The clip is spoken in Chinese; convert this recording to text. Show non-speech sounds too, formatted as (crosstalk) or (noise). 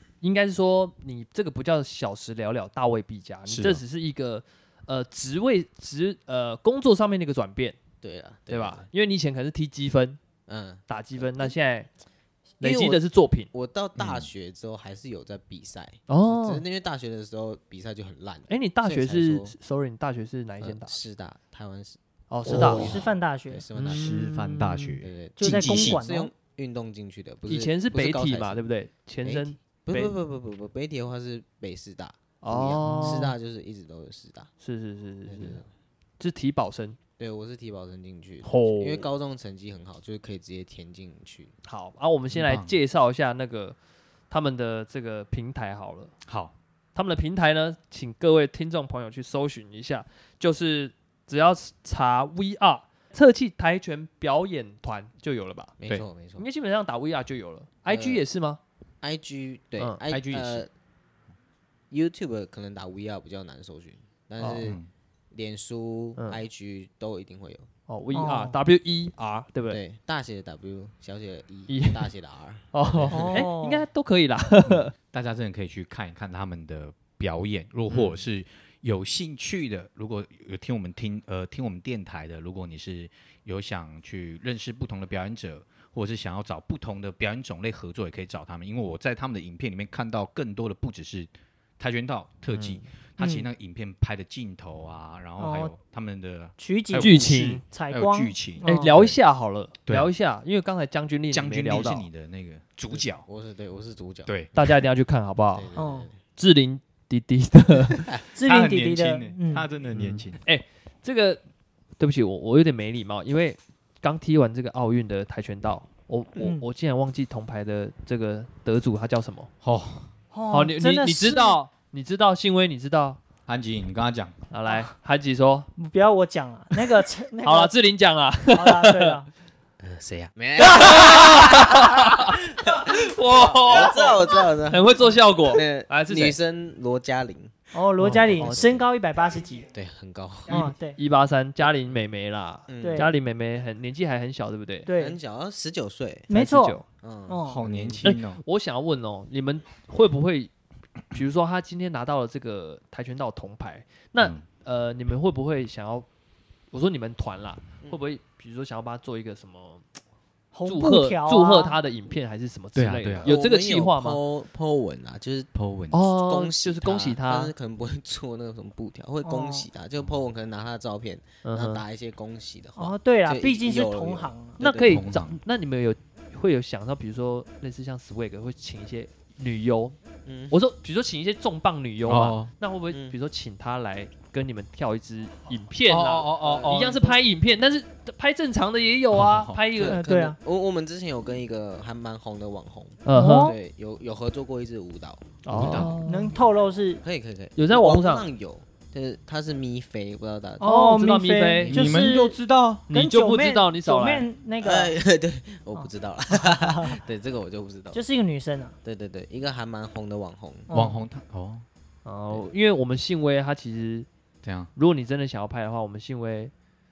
应该是说你这个不叫小时了了，大未必佳，你是啊这只是一个呃职位职呃工作上面的一个转变，对啊，对吧？？因为你以前可能是踢积分、嗯，打积分，那现在累因为积我的是作品我到大学之后还是有在比赛，只哦是。因为大学的时候比赛就很烂，哎，你大学所以才是说？Sorry，你大学啊是哪一间呃大？师大台湾师哦，师 (laughs) 我大哦。师范大学对，师范大学，师范大对学对对，就在竞公技系馆是用哦，运动进去的，不是以前是是北体嘛，嘛，对不对？前北身不北不不不不不，北体的话是北师大，不一样哦，师大就是一直都有师大。是是是是对对是对，是体保生。对我是体保生进嗯去的，哦因为高中成绩很好，就是可以直接填进去。好，啊，我们先来很棒介绍一下那个他们的这个平台好了。好，他们的平台呢，请各位听众朋友去搜寻一下，就是只要查 VR 测器跆拳表演团就有了吧？没对错没嗯错应，该基本上打 VR 就有了。呃 IG 也是吗？ I G 对、嗯 I IG 也呃 YouTube 可能打 VR 比较难搜寻，但是嗯脸书、哦嗯 IG 都一定会有。哦，V R 哦 W E R 对不对？对，大写的 W，小写的 E， E 大写的 R。 (laughs) 哦，哎，应该都可以啦。大家真的可以去看一看他们的表演，如果或者嗯是有兴趣的，如果有听我们听呃听我们电台的，如果你是有想去认识不同的表演者，或者是想要找不同的表演种类合作，也可以找他们，因为我在他们的影片里面看到更多的不只是跆拳道特技，嗯他其实那个影片拍的镜头啊，然后还有他们的取还景有剧故事情采还有光，剧情，哎，哦聊一下好了，对啊聊一下，因为刚才将军令你将没军聊令是到，你的那个主角，我是对，我是主角。嗯对，大家一定要去看，好不对好？对哦对志玲弟弟的志他玲很弟弟年轻的欸，嗯，他真的很年轻，这个，对不起，我我有点没礼貌，因为刚踢完这个奥运的跆拳道，我我嗯我竟然忘记铜牌的这个得主他叫什么？哦，好，哦，你真你的你知是，道，你知道，信威你知道，安吉，你跟他讲，好来，韩吉说，不要我讲了，那个 (laughs) 那个好了，，志玲讲啊， (laughs) 好了，对了，呃，谁 (laughs) 呀？没。哇，我哦 (laughs) 知道，我知道，我知道。很会做效果。那哎是谁女生罗嘉玲，哦，罗嘉哦玲哦身高一百八十几，对，很高，哦，对一八三，嘉玲美眉啦，嗯对嘉玲美眉很年纪还很小，对不对？对很，小，十九岁，没39错，。嗯，哦，年轻哦，我想要问哦，你们会不会，比如说他今天拿到了这个跆拳道铜牌，那嗯呃，你们会不会想要？我说你们团啦，嗯会不会比如说想要帮他做一个什么红祝布贺条啊祝贺他的影片，还是什么之对啊类对的啊？有这个计划吗？ ？Po po 文啊，就是 Po 文哦，恭喜，就是恭喜他，但他是，可能不会 (laughs) 做那个什么布条，会恭喜他，就 po 文可能拿他的照片，嗯然哼。后打一些恭喜的话哦，，对啦这，毕竟是有了同有行啊，那对可以同找行，那你们有会有想到，比如说类似像 Swag 会请一些女优，嗯，我说比如说请一些重磅女优嘛，哦那会不会嗯比如说请她来跟你们跳一支影片哦啊？哦哦哦，一样是拍影片，但是拍正常的也有啊，哦拍一个呃可对能啊，我我们之前有跟一个还蛮红的网红，嗯哼哦对，有有合作过一支舞蹈，舞蹈哦，能透露是可以可以可以，有在网络上有，就是他是咪菲，不知道大家哦知道咪咪菲就你们是又知道，哎你跟就九不知妹道你少九来妹那个哦呃， (laughs) 对，我不知道了， (laughs) 对，这个我就不知道了。就是一个女生啊，对对对，一个还蛮红的网红，哦网红他哦，哦，因为我们信威他其实，这样如果你真的想要拍的话，我们信威